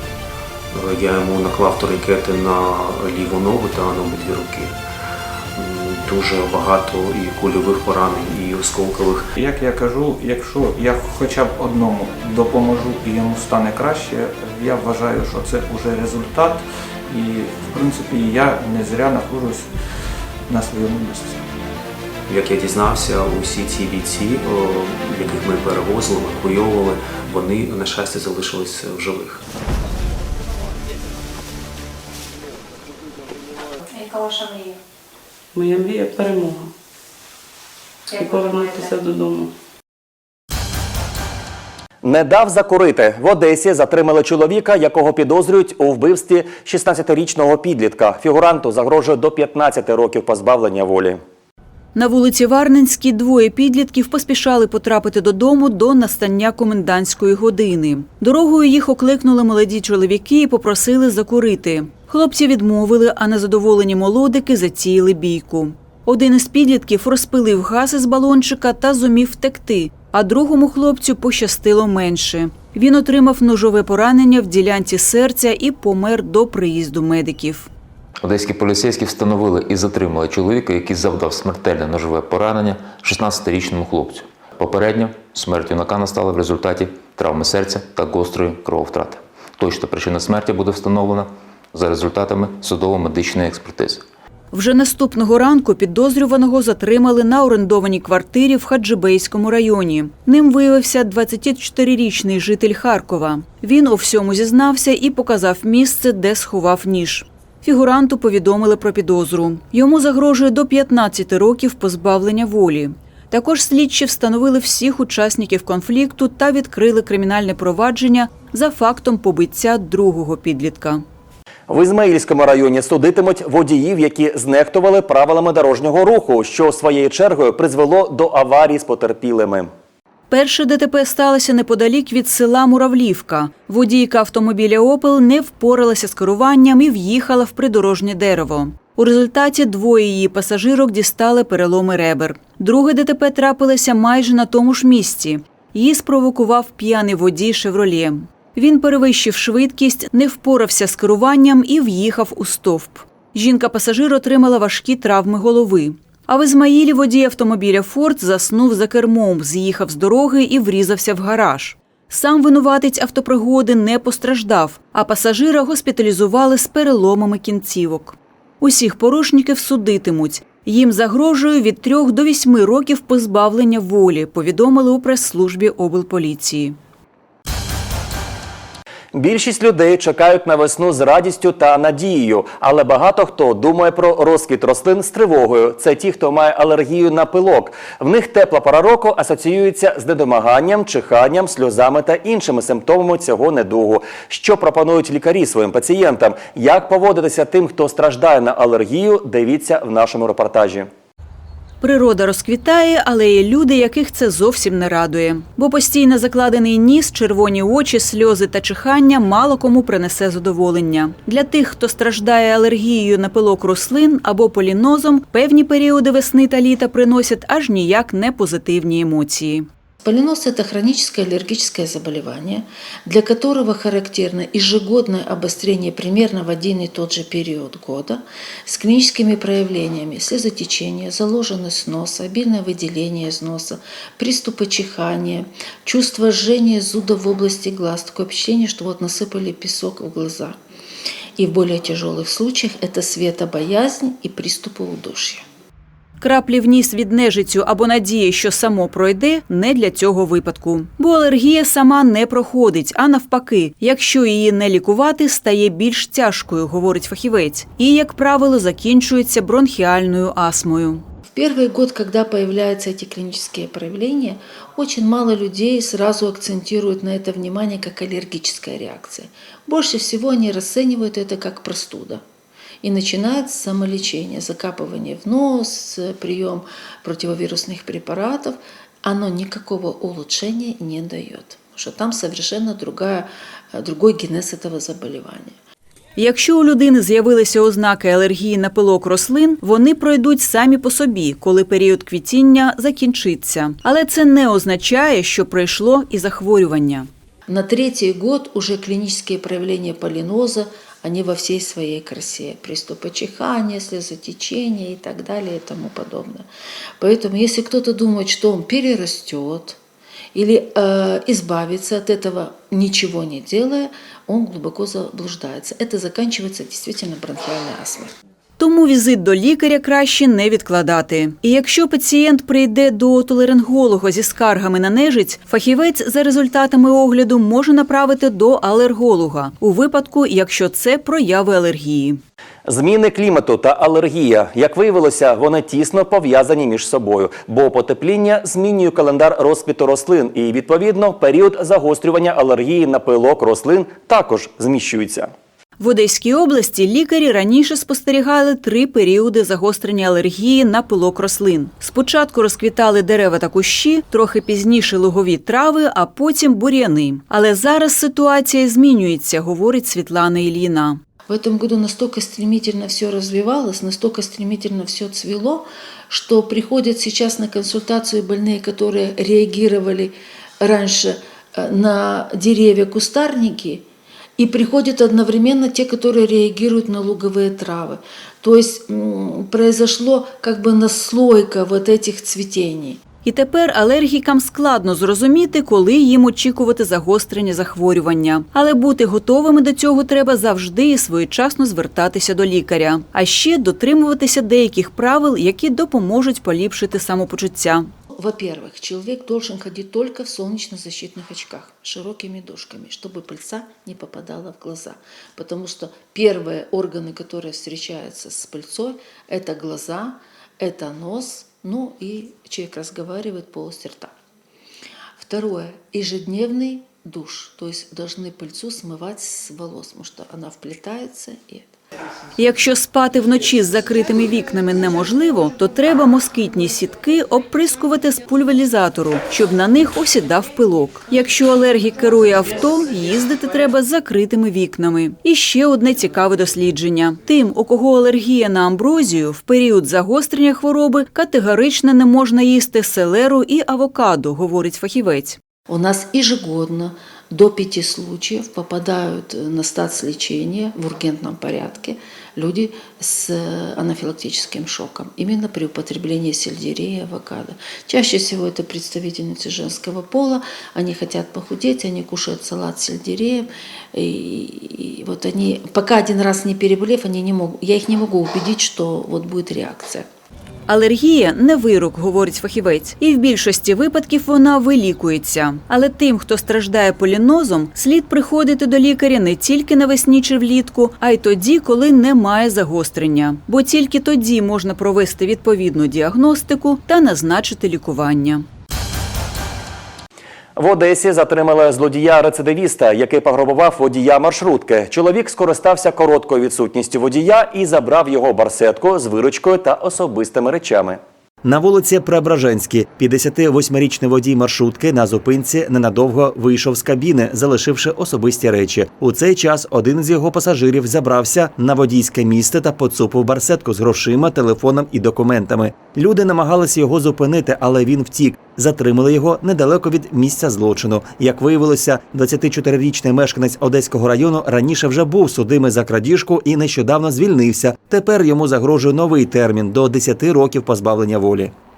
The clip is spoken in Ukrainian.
Е, Я йому наклав турнікети на ліву ногу та на обидві руки. Дуже багато і кульових поранень, і осколкових. Як я кажу, якщо я хоча б одному допоможу і йому стане краще, я вважаю, що це вже результат. І в принципі я не зря знаходжусь на своєму місці. як я дізнався, усі ці бійці, яких ми перевозили, евакуйовували, вони, на щастя, залишились в живих. Яка ваша мрія? Моя мрія перемога. І повернутися додому. Не дав закурити. В Одесі затримали чоловіка, якого підозрюють у вбивстві 16-річного підлітка. Фігуранту загрожує до 15 років позбавлення волі. На вулиці Варненській двоє підлітків поспішали потрапити додому до настання комендантської години. Дорогою їх окликнули молоді чоловіки і попросили закурити. Хлопці відмовили, а незадоволені молодики затіяли бійку. Один із підлітків розпилив газ із балончика та зумів втекти, а другому хлопцю пощастило менше. Він отримав ножове поранення в ділянці серця і помер до приїзду медиків. Одеські поліцейські встановили і затримали чоловіка, який завдав смертельне ножове поранення 16-річному хлопцю. Попередньо смерть юнака настала в результаті травми серця та гострої крововтрати. Точна причина смерті буде встановлена за результатами судово-медичної експертизи. Вже наступного ранку підозрюваного затримали на орендованій квартирі в Хаджибейському районі. Ним виявився 24-річний житель Харкова. Він у всьому зізнався і показав місце, де сховав ніж. Фігуранту повідомили про підозру. Йому загрожує до 15 років позбавлення волі. Також слідчі встановили всіх учасників конфлікту та відкрили кримінальне провадження за фактом побиття другого підлітка. В Ізмаїльському районі судитимуть водіїв, які знехтували правилами дорожнього руху, що своєю чергою призвело до аварії з потерпілими. Перше ДТП сталося неподалік від села Муравлівка. Водійка автомобіля «Опел» не впоралася з керуванням і в'їхала в придорожнє дерево. У результаті двоє її пасажирок дістали переломи ребер. Друге ДТП трапилося майже на тому ж місці. Її спровокував п'яний водій «Шевролє». Він перевищив швидкість, не впорався з керуванням і в'їхав у стовп. Жінка-пасажир отримала важкі травми голови. А в Ізмаїлі водій автомобіля «Форд» заснув за кермом, з'їхав з дороги і врізався в гараж. Сам винуватець автопригоди не постраждав, а пасажира госпіталізували з переломами кінцівок. Усіх порушників судитимуть. Їм загрожує від трьох до вісьми років позбавлення волі, повідомили у прес-службі облполіції. Більшість людей чекають на весну з радістю та надією, але багато хто думає про розквіт рослин з тривогою. Це ті, хто має алергію на пилок. В них тепла пора року асоціюється з недомаганням, чиханням, сльозами та іншими симптомами цього недугу. Що пропонують лікарі своїм пацієнтам? Як поводитися тим, хто страждає на алергію? Дивіться в нашому репортажі. Природа розквітає, але є люди, яких це зовсім не радує. Бо постійно закладений ніс, червоні очі, сльози та чихання мало кому принесе задоволення. Для тих, хто страждає алергією на пилок рослин або полінозом, певні періоди весни та літа приносять аж ніяк не позитивні емоції. Полинос – это хроническое аллергическое заболевание, для которого характерно ежегодное обострение примерно в один и тот же период года с клиническими проявлениями слезотечения, заложенность носа, обильное выделение из носа, приступы чихания, чувство жжения, зуда в области глаз, такое впечатление, что вот насыпали песок в глаза. И в более тяжелых случаях это светобоязнь и приступы удушья. Краплі в ніс від нежицю або надії, що само пройде, не для цього випадку. Бо алергія сама не проходить, а навпаки, якщо її не лікувати, стає більш тяжкою, говорить фахівець, і як правило закінчується бронхіальною астмою. первый год, когда появляются эти клинические проявления, очень мало людей сразу акцентують на это внимание как аллергическая реакция. Больше всего они расценивают это как простуда и начинается самолечение, закапывание в нос, прием противовирусных препаратов. Оно никакого улучшения не дает, потому что там совершенно другая, другой генез этого заболевания. Якщо у людини з'явилися ознаки алергії на пилок рослин, вони пройдуть самі по собі, коли період квітіння закінчиться. Але це не означає, що пройшло і захворювання. На третій год уже клинические проявлення полиноза они во всей своей красе. Приступы чихания, слезотечения и так далее и тому подобное. Поэтому если кто-то думает, что он перерастет или э, избавится от этого, ничего не делая, он глубоко заблуждается. Это заканчивается действительно бронхиальной астмой. Тому візит до лікаря краще не відкладати. І якщо пацієнт прийде до отоларинголога зі скаргами на нежиць, фахівець за результатами огляду може направити до алерголога у випадку, якщо це прояви алергії. Зміни клімату та алергія, як виявилося, вони тісно пов'язані між собою, бо потепління змінює календар розквіту рослин, і відповідно період загострювання алергії на пилок рослин також зміщується. В Одеській області лікарі раніше спостерігали три періоди загострення алергії на пилок рослин. Спочатку розквітали дерева та кущі, трохи пізніше лугові трави, а потім бур'яни. Але зараз ситуація змінюється, говорить Світлана Ільїна. В этом году настолько стремительно все развивалось, настолько стремительно все цвело, что приходят сейчас на консультацию больные, которые реагировали раньше э, на деревья, кустарники – и приходят одновременно те, которые реагируют на луговые травы. То есть произошло как бы наслойка вот этих цветений. І тепер алергікам складно зрозуміти, коли їм очікувати загострення захворювання. Але бути готовими до цього треба завжди і своєчасно звертатися до лікаря, а ще дотримуватися деяких правил, які допоможуть поліпшити самопочуття. Во-первых, человек должен ходить только в солнечно-защитных очках широкими дужками, чтобы пыльца не попадала в глаза. Потому что первые органы, которые встречаются с пыльцой, это глаза, это нос, ну и человек разговаривает полость рта. Второе. Ежедневный душ. То есть должны пыльцу смывать с волос, потому что она вплетается и Якщо спати вночі з закритими вікнами неможливо, то треба москітні сітки обприскувати з пульверізатору, щоб на них осідав пилок. Якщо алергік керує авто, їздити треба з закритими вікнами. І ще одне цікаве дослідження: тим, у кого алергія на амброзію, в період загострення хвороби категорично не можна їсти селеру і авокадо, говорить фахівець. У нас ежегодно до пяти случаев попадают на статс-лечение в ургентном порядке люди с э, анафилактическим шоком, именно при употреблении сельдерея и авокадо. Чаще всего это представительницы женского пола, они хотят похудеть, они кушают салат с сельдереем, и, и вот они, пока один раз не переболев, они не могут, я их не могу убедить, что вот будет реакция. Алергія не вирок, говорить фахівець, і в більшості випадків вона вилікується. Але тим, хто страждає полінозом, слід приходити до лікаря не тільки навесні чи влітку, а й тоді, коли немає загострення. Бо тільки тоді можна провести відповідну діагностику та назначити лікування. В Одесі затримали злодія-рецидивіста, який пограбував водія маршрутки. Чоловік скористався короткою відсутністю водія і забрав його барсетку з виручкою та особистими речами. На вулиці Преображенській 58-річний водій маршрутки на зупинці ненадовго вийшов з кабіни, залишивши особисті речі. У цей час один з його пасажирів забрався на водійське місце та поцупив барсетку з грошима, телефоном і документами. Люди намагалися його зупинити, але він втік. Затримали його недалеко від місця злочину. Як виявилося, 24-річний мешканець Одеського району раніше вже був судимий за крадіжку і нещодавно звільнився. Тепер йому загрожує новий термін до 10 років позбавлення волі.